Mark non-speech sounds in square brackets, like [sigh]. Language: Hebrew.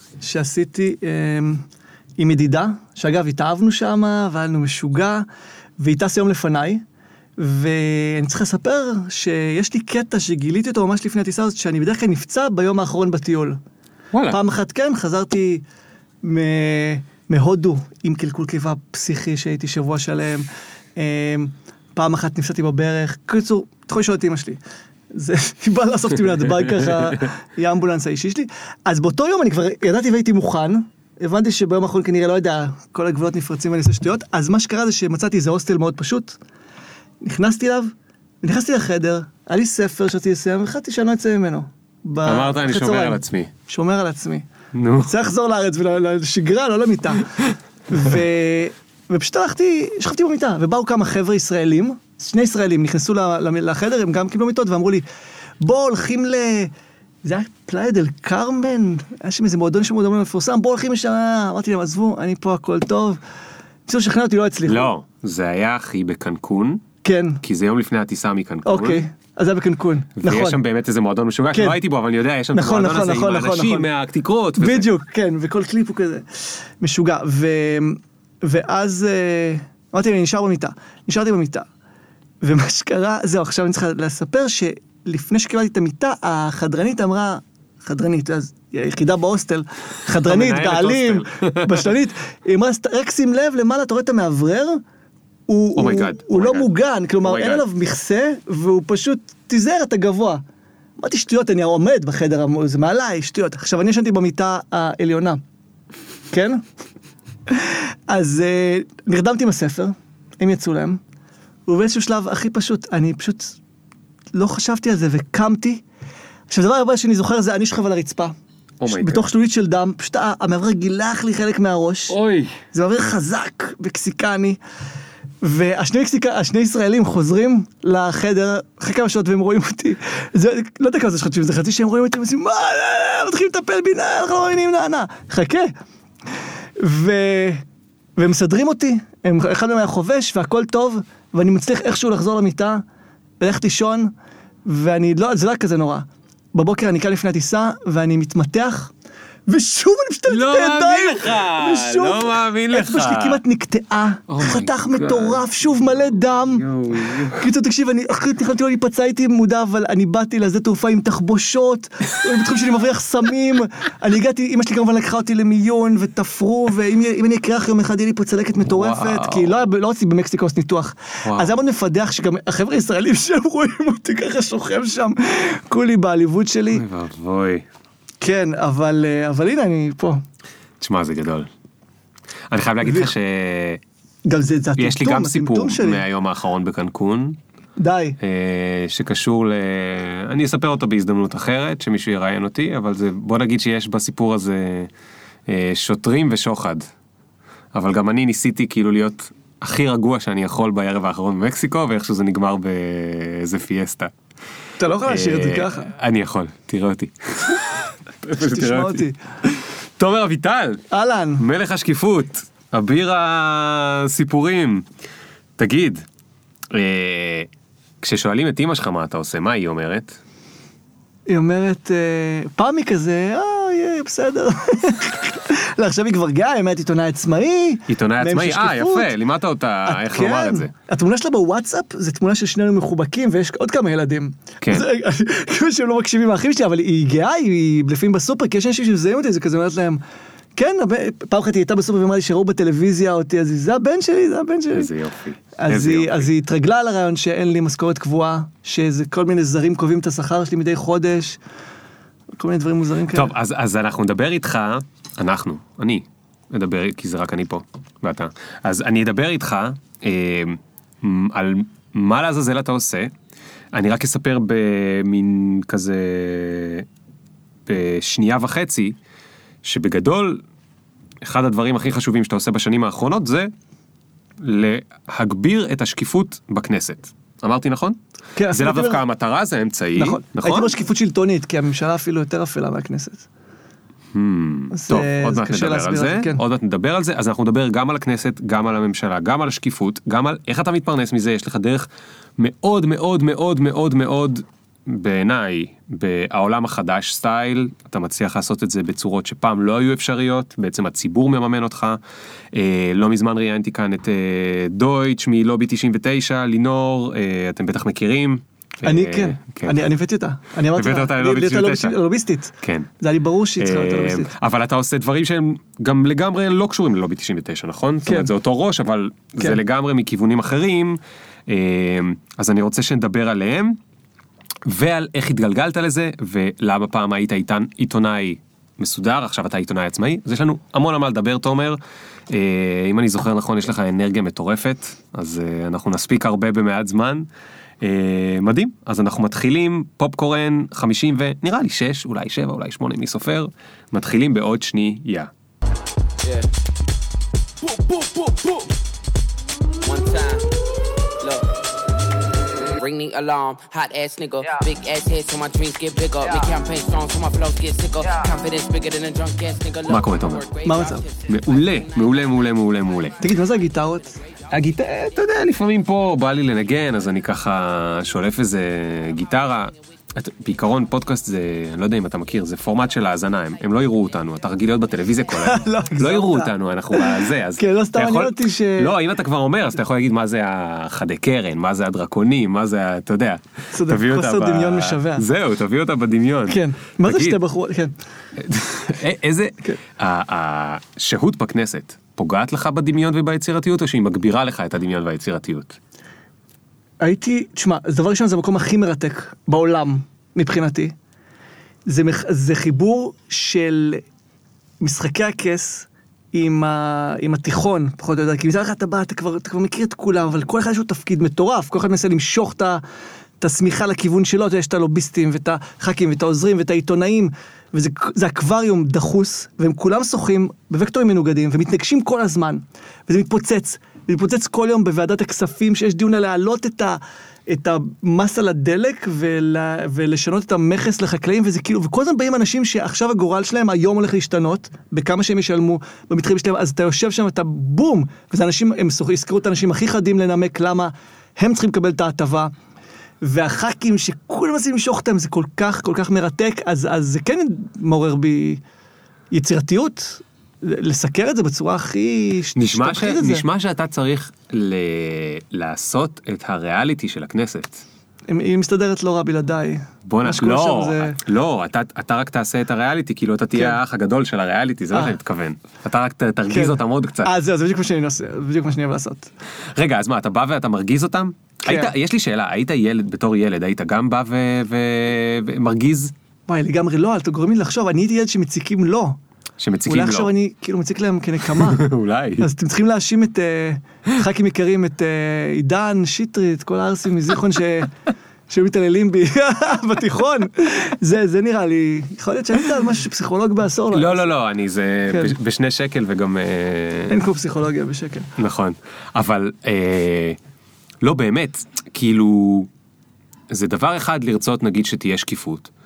שעשיתי אה, עם ידידה, שאגב, התאהבנו שם, והיה לנו משוגע, והיא טסה יום לפניי, ואני צריך לספר שיש לי קטע שגיליתי אותו ממש לפני הטיסה הזאת, שאני בדרך כלל נפצע ביום האחרון בטיול. וואלה. פעם אחת כן, חזרתי מ... מהודו עם קלקול קיבה פסיכי שהייתי שבוע שלם. אמ, פעם אחת נפסדתי בברך. קיצור, אתה יכול לשאול את אמא שלי. זה, באה לאסוף אותי מנתב"ג [laughs] ככה, היא האמבולנס האישי שלי. אז באותו יום אני כבר ידעתי והייתי מוכן. הבנתי שביום האחרון כנראה, לא יודע, כל הגבולות נפרצים ואני עושה שטויות. אז מה שקרה זה שמצאתי איזה הוסטל מאוד פשוט. נכנסתי אליו, נכנסתי לחדר, היה לי ספר שרציתי לסיים, והחלטתי שאני לא אצא ממנו. אמרת אני שומר. על עצמי. שומר על עצמי. נו. [laughs] צריך לחזור לארץ ולשגרה, לא למיטה. [laughs] ו... ופשוט הלכתי, שכבתי במיטה, ובאו כמה חבר'ה ישראלים, שני ישראלים נכנסו לחדר, הם גם קיבלו מיטות ואמרו לי, בוא הולכים ל... זה היה פלאיה דל קרמן, היה שם איזה מועדון שם מועדון מפורסם, בוא הולכים לשם, אמרתי להם, עזבו, אני פה הכל טוב. ניסו לשכנע אותי, לא הצליחו. לא, זה היה אחי בקנקון, כן, כי זה יום לפני הטיסה מקנקון. אוקיי, אז זה היה בקנקון, נכון. ויש שם באמת איזה מועדון משוגע, כן. שלא הייתי בו, אבל אני יודע, יש שם את נכון, המועדון הזה נכון, עם נכון, האנשים נכון. מהתקרות. בדיוק, כן, וכל קליפ הוא כזה משוגע. ו... ואז אה, אמרתי, אני נשאר במיטה. נשארתי במיטה. ומה שקרה, זהו, עכשיו אני צריכה לספר שלפני שקיבלתי את המיטה, החדרנית אמרה, חדרנית, אז היחידה בהוסטל, חדרנית, בעלים. בשלנית, היא אמרה, רק שים לב למעלה, אתה רואה את המאוורר? הוא, Oh הוא, God, הוא oh לא God. מוגן, כלומר Oh אין. עליו מכסה, והוא פשוט תיזהר את הגבוה. אמרתי שטויות, אני עומד בחדר, זה מעליי, שטויות. עכשיו, אני ישנתי במיטה העליונה, כן? אז אה, נרדמתי עם הספר, הם יצאו להם, ובאיזשהו שלב הכי פשוט, אני פשוט לא חשבתי על זה וקמתי. עכשיו, הדבר הבא שאני זוכר זה אני שוכב על הרצפה. Oh. בתוך שלולית של דם, פשוט ה- המאוורר גילח לי חלק מהראש. אוי. זה מעביר חזק מקסיקני. והשני מקסיקה, השני ישראלים חוזרים לחדר אחרי כמה שעות והם רואים אותי. זה, לא יודע כמה זה שחדשים, זה חצי שהם רואים אותי ועושים מה, לא, לא, מתחילים לטפל בי, "נה, אנחנו לא מאמינים, נא, נא, חכה. ו... והם מסדרים אותי, הם, אחד מהם היה חובש והכל טוב, ואני מצליח איכשהו לחזור למיטה, ללכת לישון, ואני לא, זה לא כזה נורא. בבוקר אני קם לפני הטיסה, ואני מתמתח, ושוב אני פשוט לא את הידיים, מאמין לך, ושוב, לא מאמין לך. האצבע שלי כמעט נקטעה, Oh חתך. מטורף, שוב מלא דם. קיצור, תקשיב, אני אחרי תכננתי לא להיפצע, הייתי מודע, אבל אני באתי לשדה תעופה עם תחבושות, [laughs] בתחום שלי מבריח סמים, אני הגעתי, אמא שלי כמובן לקחה אותי למיון, ותפרו, ואם אם אני אקרח יום אחד, יהיה לי פה צלקת מטורפת. כי לא לא רציתי במקסיקו לעשות ניתוח. אז זה היה מאוד מפדח שגם החבר'ה הישראלים [laughs] שהם רואים אותי ככה שוכב שם, כולי בעליבות שלי. אוי ואבוי. כן, אבל אה, אבל הנה, אני פה. תשמע, זה גדול. אני חייב להגיד לך שיש גם זה זה לי הטמטום, גם סיפור. מהיום האחרון בקנקון, די. אה, שקשור ל... אני אספר אותו בהזדמנות אחרת, שמישהו יראיין אותי, אבל זה, בוא נגיד שיש בסיפור הזה אה, שוטרים ושוחד. אבל גם אני ניסיתי כאילו להיות הכי רגוע שאני יכול בערב האחרון במקסיקו, ואיכשהו זה נגמר באיזה פיאסטה. אתה לא יכול להשאיר את זה ככה. אני יכול, תראה אותי. [laughs] תשמע אותי. תומר אביטל, אהלן. מלך השקיפות, אביר הסיפורים. תגיד, אה, כששואלים את אמא שלך מה אתה עושה, מה היא אומרת? היא אומרת, אה, פעם היא כזה, אה, יהיה, בסדר. לא, עכשיו היא כבר גאה, היא אומרת עיתונאי עצמאי. עיתונאי עצמאי, אה. יפה, לימדת אותה איך לומר כן. את זה. התמונה שלה בוואטסאפ זה תמונה של שנינו מחובקים ויש עוד כמה ילדים. כן. כאילו שהם לא מקשיבים האחים שלי, אבל היא גאה, היא לפעמים בסופר, כי יש אנשים שמזהים אותי, זה כזה אומרת להם, כן, פעם אחת היא הייתה בסופר ואמרה לי שראו בטלוויזיה אותי, אז זה הבן שלי, זה הבן שלי. איזה יופי. אז היא, יופי. אז היא התרגלה לרעיון שאין לי משכורת קבועה, שזה כל מיני זרים קובעים את השכר שלי מדי חודש, כל מיני דברים מוזרים כאלה. טוב, אז, אז אנחנו נדבר איתך, אנחנו, אני, נדבר, כי זה רק אני פה, ואתה. אז אני אדבר איתך אה, על מה לעזאזל אתה עושה. אני רק אספר במין כזה, בשנייה וחצי, שבגדול, אחד הדברים הכי חשובים שאתה עושה בשנים האחרונות זה להגביר את השקיפות בכנסת. אמרתי נכון? כן, זה לאו דווקא המטרה, זה האמצעי, נכון, נכון? הייתי בשקיפות שלטונית, כי הממשלה אפילו יותר אפלה מהכנסת. Hmm, טוב, אה, עוד מעט נדבר על זה, כן. עוד מעט נדבר על זה, אז אנחנו נדבר גם על הכנסת, גם על הממשלה, גם על השקיפות, גם על איך אתה מתפרנס מזה, יש לך דרך מאוד מאוד מאוד מאוד מאוד בעיניי, בעולם החדש סטייל, אתה מצליח לעשות את זה בצורות שפעם לא היו אפשריות, בעצם הציבור מממן אותך. אה, לא מזמן ראיינתי כאן את אה, דויטש מלובי 99, לינור, אה, אתם בטח מכירים. אני אה, כן, אני אני הבאתי אותה. אני אמרתי הבאת לה, אותה לי- ללובי לי אותה 99? לוביסטית. כן. זה היה לי ברור שהיא צריכה להיות אה, לוביסטית. אבל אתה עושה דברים שהם גם לגמרי לא קשורים ללובי 99, נכון? זאת כן. אומרת, זה אותו ראש, אבל זה כן. לגמרי מכיוונים אחרים. אה, אז אני רוצה שנדבר עליהם, ועל איך התגלגלת לזה, ולמה פעם היית עיתון- עיתונאי מסודר, עכשיו אתה עיתונאי עצמאי. אז יש לנו המון על מה לדבר, תומר. אה, אם אני זוכר נכון, יש לך אנרגיה מטורפת, אז אה, אנחנו נספיק הרבה במעט זמן. אה, מדהים, אז אנחנו מתחילים פופקורן 50 ונראה לי 6, אולי 7, אולי 8, מי סופר? מתחילים בעוד שנייה. Yeah. Ring the alarm, hot ass nigga. Big ass head so my dreams get bigger. Big campaign strong so my flows get sicker. Confidence bigger than a drunk ass nigga. מה קורה, תומר? מה. המצב? מעולה, מעולה, מעולה, מעולה, מעולה. תגיד, מה זה הגיטרות? הגיטרה, אתה יודע, לפעמים פה בא לי לנגן, אז אני ככה שולף איזה גיטרה. את- בעיקרון פודקאסט זה, אני לא יודע אם אתה מכיר, זה פורמט של האזנה, הם, הם לא יראו אותנו, אתה רגיל להיות בטלוויזיה כל היום. [laughs] לא, לא. יראו אותנו, אנחנו בזה, אז... כן, לא סתם מעניין אותי ש- לא, אם אתה כבר אומר, אז אתה יכול להגיד מה זה החדי קרן, מה זה הדרקונים, מה זה, אתה יודע. תביא אותה חוסר ב- דמיון משווע. זהו, תביא אותה בדמיון. כן. מה זה שתי בחורות? כן. [laughs] א- איזה, כן. השהות בכנסת פוגעת לך בדמיון וביצירתיות, או שהיא מגבירה לך את הדמיון והיצירתיות? הייתי, תשמע, דבר ראשון זה המקום הכי מרתק בעולם מבחינתי. זה, מח- זה חיבור של משחקי הכס עם, ה, עם התיכון, פחות או יותר, כי מצד אחד אתה בא, אתה כבר, אתה כבר מכיר את כולם, אבל כל אחד יש לו תפקיד מטורף, כל אחד מנסה למשוך את ה- את השמיכה לכיוון שלו, אתה יודע, יש את הלוביסטים ואת הח"כים ואת העוזרים ואת העיתונאים, וזה זה אקווריום דחוס, והם כולם שוחים בוקטורים מנוגדים ומתנגשים כל הזמן, וזה מתפוצץ, זה מתפוצץ כל יום בוועדת הכספים, שיש דיון על להעלות את ה... את המס על הדלק ולה, ולשנות את המכס לחקלאים וזה כאילו וכל הזמן באים אנשים שעכשיו הגורל שלהם היום הולך להשתנות בכמה שהם ישלמו במתחרים שלהם אז אתה יושב שם אתה בום וזה אנשים הם יזכרו את האנשים הכי חדים לנמק למה הם צריכים לקבל את ההטבה. והח"כים שכולם מנסים למשוך אותם זה כל כך כל כך מרתק אז אז זה כן מעורר בי יצירתיות לסקר את זה בצורה הכי נשמע, ש... את זה. נשמע שאתה צריך ל... לעשות את הריאליטי של הכנסת. היא מסתדרת לא רע בלעדיי. בוא שקורה לא, זה- לא, אתה, אתה רק תעשה את הריאליטי, כאילו אתה תהיה כן. האח הגדול של הריאליטי, זה מה אה. שאני מתכוון. אתה רק ת- תרגיז כן. אותם עוד קצת. אה, זהו, זה בדיוק מה שאני עושה, בדיוק מה שאני אוהב לעשות. רגע, אז מה, אתה בא ואתה מרגיז אותם? כן. היית, יש לי שאלה, היית ילד, בתור ילד, היית גם בא ו... ו... ומרגיז? וואי, לגמרי לא, אתה גורם לי לחשוב, אני הייתי ילד שמציקים לו. שמציקים אולי לו. עכשיו אני כאילו מציק להם כנקמה. [laughs] אולי. אז אתם צריכים להאשים את אה, ח"כים יקרים, את אה, עידן, שטרית, כל הערסים מזיכרון ש... [laughs] שהיו מתעללים בי [laughs] בתיכון. זה, זה נראה לי, יכול להיות שאני על משהו שפסיכולוג בעשור. לא, לא, לא, אני זה כן. בש- בשני שקל וגם... אה, אין כמו פסיכולוגיה בשקל. נכון, אבל לא באמת, כאילו, זה דבר אחד לרצות נגיד שתהיה שקיפות,